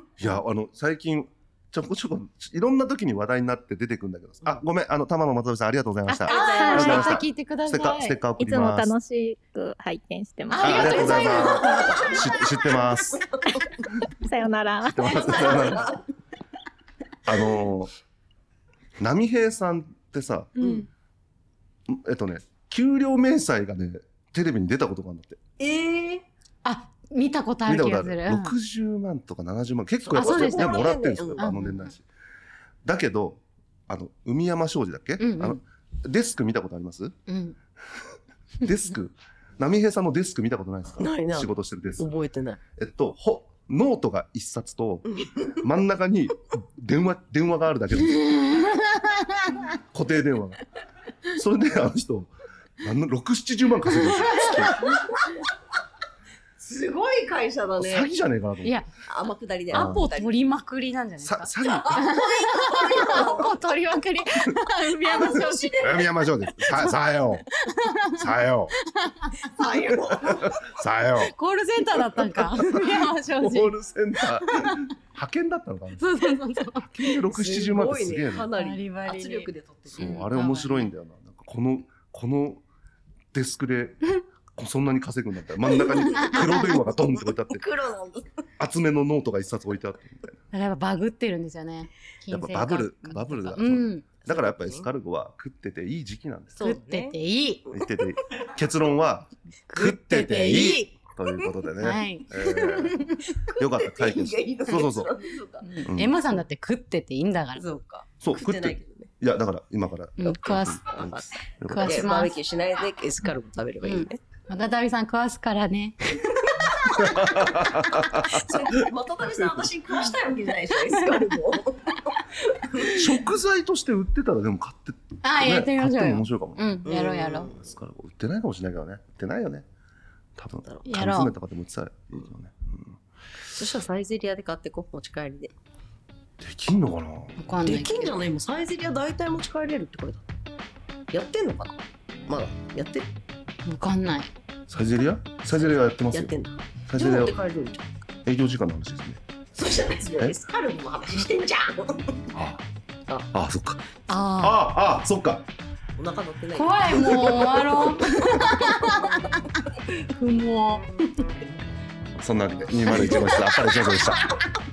いや、あの、最近、ちょこちょこ、いろんな時に話題になって出てくるんだけどさ、あ、ごめん、あの、玉野松尾さん、ありがとうございました。ありがとうございまーした聞いてくだスさテいッカー、ステッカー送いりつもます。楽しく拝見してまあありがとうございありがとうございます。知知ってます。知すさよならってます。あのー、波平さんってさ、ううんんえっとね、給料明細がね、テレビに出たことがあるんだって。 ええあ見たことあ見たるこ気とあがるする。六十万とか七十万、結構やっあそうぱ、でね、したもらってるんですよう、んあの年代し。だけど、あの、海山商事だっけ、うんうんあの、デスク見たことあります。うんデスク、 波平さんのデスク見たことないですかないな仕事してるデスク。覚えてないえっと、ほ、ノートが一冊と、真ん中に電話、電話があるだけです。固定電話が。それで、あの人、なんの、六七十万稼いでるんですよすごい会社だきっと詐欺ねじゃねえかなと思っいて。や天下りだよアポ取りまくりなんじゃないですさ、か詐欺、アポ取りまくり海山商事海山城です。さ、さよう。さよさよう。さよコールセンターだったんか海山う。商コ事ールセンター。派遣だったのかな派そうそうそうそう遣で 六七十万ってすげえすなごいねか。バなリりバリに圧力で取ってそうるうんあれ面白いんだよななんかこのこのデスクでこそんなに稼ぐんだったら真ん中に黒電話がドンって置いてあって黒なんだ厚めのノートが一冊置いてあってみたいだからやっぱバグってるんですよねやっぱバブル金銭感覚とかバブルだうんなだからやっぱエスカルゴは食ってていい時期なんですそう食ねってていい言っててい い結論は食ってていいということでね、はいえーよかった解決そうそうそうそうかうんエマさんだって食ってていいんだからそうかそう食食っっててないいけどねやだから今からうん食わすうんよ食わかっしますバーベキューしないでエスカルゴ食べればいいねまたたびさん食わすからねそれ元旅さん私食わしたいわけじゃないでしょエスカルゴた食材として売ってたらでも買って、あーやってみましょ買うってもよ面白いかもね、うんやろうやろうエスカルゴ売ってないかもしれないけどね売ってないよね多分だろう缶やろう詰とかでも売ってたらいいよね、うん そしたらサイゼリアで買ってこう持ち帰りでできんのかなわかんなでいきけんじゃどないもうサイゼリア大体持ち帰れるってこれだやってんのかなまだやってるわかんないサイゼリアサイゼリアやってますやっよてんだサイじゼゃあリ持アって帰れるじゃん営業時間の話ですねそうじゃないですよえエスカルゴの話してんじゃんああああそっかああああそっかお腹乗ってなあ怖いいもう終わろ う不毛そんなわけで201号室あっぱれ上手でした